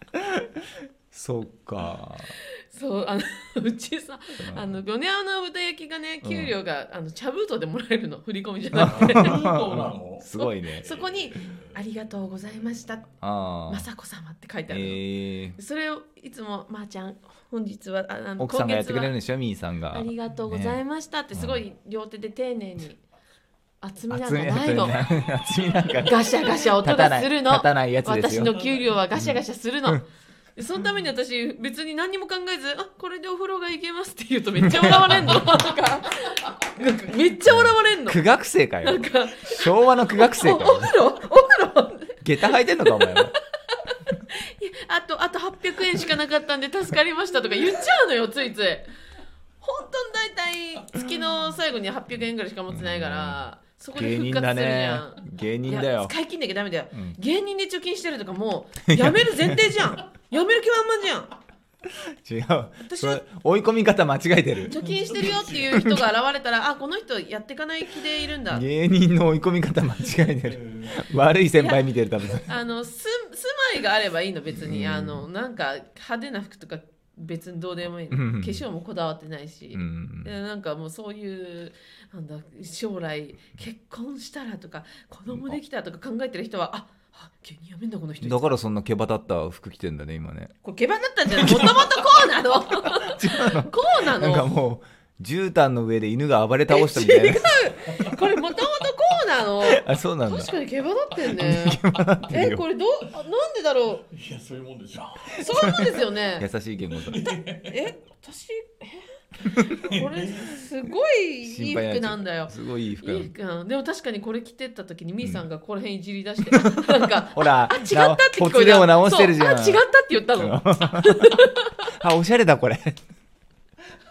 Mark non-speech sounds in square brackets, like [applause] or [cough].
そっかそうあのうちさあの米アナ豚焼きがね給料が、あの茶封筒でもらえるの振り込みじゃなくてそうなのすごいね [laughs] そこに「ありがとうございましたああ雅子様」って書いてあるの、ええそれをいつも「まー、ちゃん本日はああの奥さんがやってくれるん今でしょみーさん月はがありがとうございました」ってねすごい両手で丁寧に厚みなん厚かみなないのんか厚みなんかガシャガシャ音立たながいする立のたないやつです私よの給料はガシャガシャするの。でそのために私別に何にも考えず「あこれでお風呂が行けます」って言うとめっちゃ笑われ [laughs] んのとかめっちゃ笑われんの苦学生かなよんか昭和の苦学生おかおよ風呂お風呂下駄履いてんのかお [laughs] 前はあとあと800円しかなかったんで助かりましたとか言っちゃうのよついつい本当に大体月の最後に800円ぐらいしか持ってないからそこで芸復人活だするじねゃん芸人いやだよ使い切んなきゃダメだよ、うん芸人で貯金してるとかもうやめる前提じゃんやめる気満々じゃん違う私そはれ追い込み方間違えてる貯金してるよっていう人が現れたらあこの人やっていかない気でいるんだ芸人の追い込み方間違えてる悪い先輩見てる多分あのす住まいがあればいいの別に、うんあのなんか派手な服とか別にどうでもいい、うん化粧もこだわってないし、うんでなんかもうそういうなんだ将来結婚したらとか子供できたらとか考えてる人はああ急にやめんだこの人だからそんな毛羽立った服着てんだね今ねこれ下番だったんじゃない [laughs] もともとこうなの違うのこうななんかのもう絨毯の上で犬が暴れ倒したみ [laughs] たいなこれもともとこうなのあそうなんだ確かに下馬だってんねってるよえこれどうあなんでだろいやそういうもんでしょうそういうもんですよね優しい言語さんえ私えこれすごいいい心配服になっちゃうなんだよすごいいいい服ないの服なのでも確かにこれ着てった時にみーさんがこの辺いじり出して、 [laughs] なんかほらあ違ったってほ聞こつえれたを直してるじゃんそうあ違ったって言ったのあおしゃれだこれ